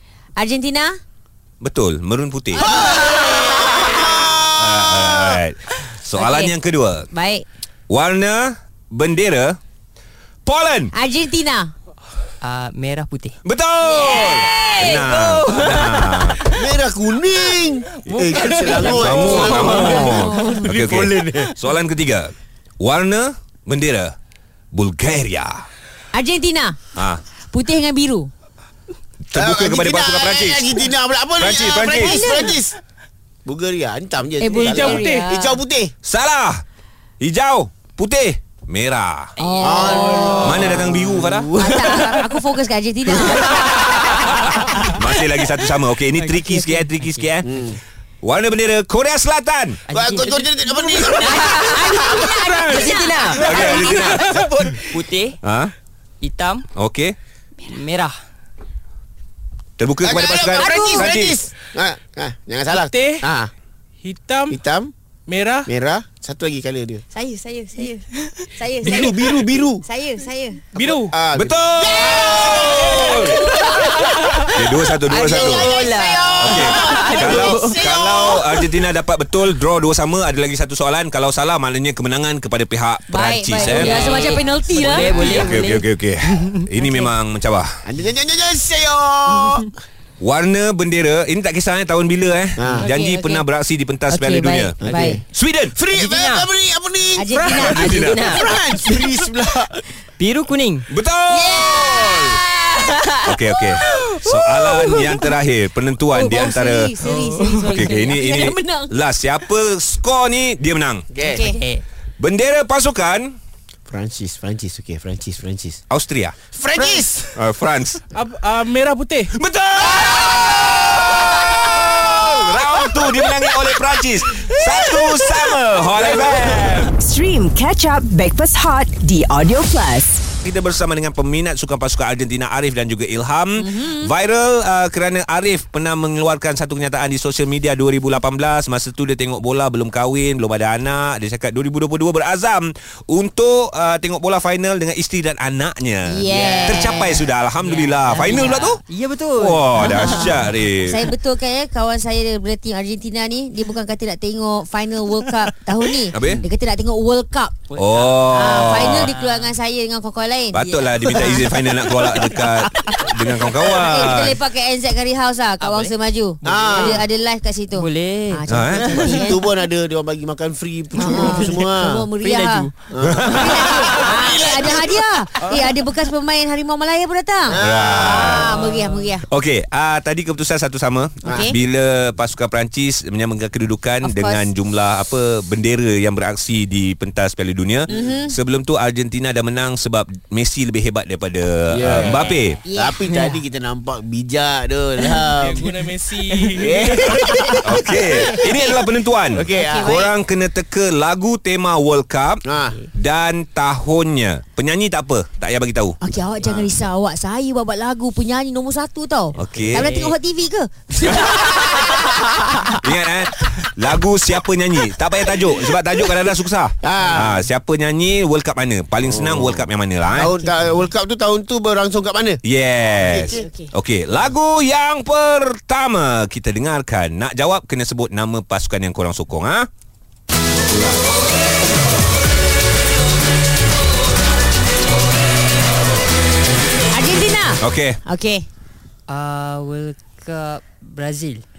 Argentina? Betul, merun putih. Ah. Alright. Soalan Okey. yang kedua. Baik. Warna bendera Poland. Argentina. Uh, merah putih. Betul. Yeay. Oh. Nah. Merah kuning Eh kan Selangor eh. Kamu, kamu. Okey, okey. Poland ni. Soalan ketiga. Warna bendera Bulgaria. Argentina. Ha. Putih dengan biru. Terbuka Ah, kepada Argentina, pasukan Perancis. Argentina pula apa ni? Perancis, Ah, Perancis. Perancis Perancis Bulgaria Hentam je Eh, Bulgaria. Hijau putih Hijau putih Salah. Hijau, putih, merah. Oh. Mana datang biru Farah? Ah, tak, aku fokus kat Argentina. Masih lagi satu sama. Okey, ini tricky sikit eh, tricky sikit eh. Warna bendera Korea Selatan. Wah, kau- kau- kau- Apa ni Ah, Argentina. Okey, Argentina. Putih, Ha? hitam, Okey. merah. Terbuka kepada pasukan Perancis Perancis Ah, ah, Jangan salah Putih. Ah, Hitam. Hitam Merah. Merah Satu lagi colour dia Saya, saya, saya. Saya, saya. Biru biru biru Saya, saya. Biru. Ah, Betul. Okay, dua satu, dua satu. Okey. Kalau kalau Argentina dapat betul draw dua sama ada lagi satu soalan kalau salah maknanya kemenangan kepada pihak Baik, Perancis baik. eh. Rasa macam penalti lah. Boleh, boleh, Okey okey boleh. okey okey. Ini memang mencabar. Anda jangan jangan saya. Warna bendera ini tak kisah eh, tahun bila eh. Ah. Janji Okey, okey. pernah beraksi di pentas Okey, Piala Dunia. baik. Baik. Sweden. Free Argentina. apa ni? Apa ni? Argentina. Argentina. France. Free sebelah. Biru kuning. Betul. Yeah. Okey okey. Soalan yang terakhir penentuan Oh, di oh, antara seri, seri, seri, sorry, Okey sorry. okey ini Aku ini yang menang. last siapa skor ni dia menang. Okay. Okey. Bendera pasukan Francis, Francis. Okay, Francis, Francis. Austria. Francis! Uh, France. Ab, uh, merah putih. Betul! Round tu dimenangi oleh Perancis. Satu sama. Hot FM. Stream Catch Up Backpass Hot di Audio Plus. Kita bersama dengan peminat sukan pasukan Argentina Arif dan juga Ilham mm-hmm. Viral uh, kerana Arif pernah mengeluarkan satu kenyataan di sosial media 2018 Masa tu dia tengok bola belum kahwin, belum ada anak Dia cakap 2022 berazam untuk uh, tengok bola final dengan isteri dan anaknya Yes. Tercapai sudah Alhamdulillah Yeah. Final pula tu? Ya betul. Wah dahsyat Arif Saya betulkan ya Kawan saya daripada tim Argentina ni Dia bukan kata nak tengok Final World Cup tahun ni Habis? Dia kata nak tengok World Cup Oh Ah, final dikeluarkan saya dengan kawan-kawan lain. Patutlah dia minta izin final nak golak dekat dengan Eh, kita kawan-kawan lepak ke NZ Curry House lah Kat Wangsa Maju Ah. ada, ada live kat situ Boleh. Ah, eh? ah, cantik, Sebab cantik, situ eh. pun ada Dia orang bagi makan free Pucuk Ah, apa semua Semua meriah laju. Ah, eh, Ada hadiah Ah. Eh ada bekas pemain Harimau Malaya pun datang Ya. ah, Meriah meriah Okey, uh, tadi keputusan satu sama Okey. bila pasukan Perancis menyambungkan kedudukan Of course. dengan jumlah apa bendera yang beraksi di pentas Piala Dunia. Mhm. Mm-hmm. Sebelum tu Argentina dah menang sebab Messi lebih hebat daripada yeah. uh, Mbappe. Yeah. Tapi tadi kita nampak bijak tu Ilham Dia guna Messi. Okey, ini adalah penentuan. Okey, ah. korang kena teka lagu tema World Cup Ah. dan tahunnya. Penyanyi tak apa, tak payah bagi tahu. Okey awak jangan risau awak Saya babat lagu penyanyi nombor satu tau Okey. Tak pernah tengok Hot TV ke? Ingat eh Lagu siapa nyanyi Tak payah tajuk Sebab tajuk kadang-kadang susah ha. Ah. Oh. Siapa nyanyi World Cup mana Paling senang World Cup yang mana lah eh? Tahun ta- World Cup tu tahun tu berlangsung kat mana? Yes Okey okay. Okey, okey. Lagu yang pertama Kita dengarkan Nak jawab Kena sebut nama pasukan yang korang sokong ha? Argentina Okey Okey Ah World Cup Brazil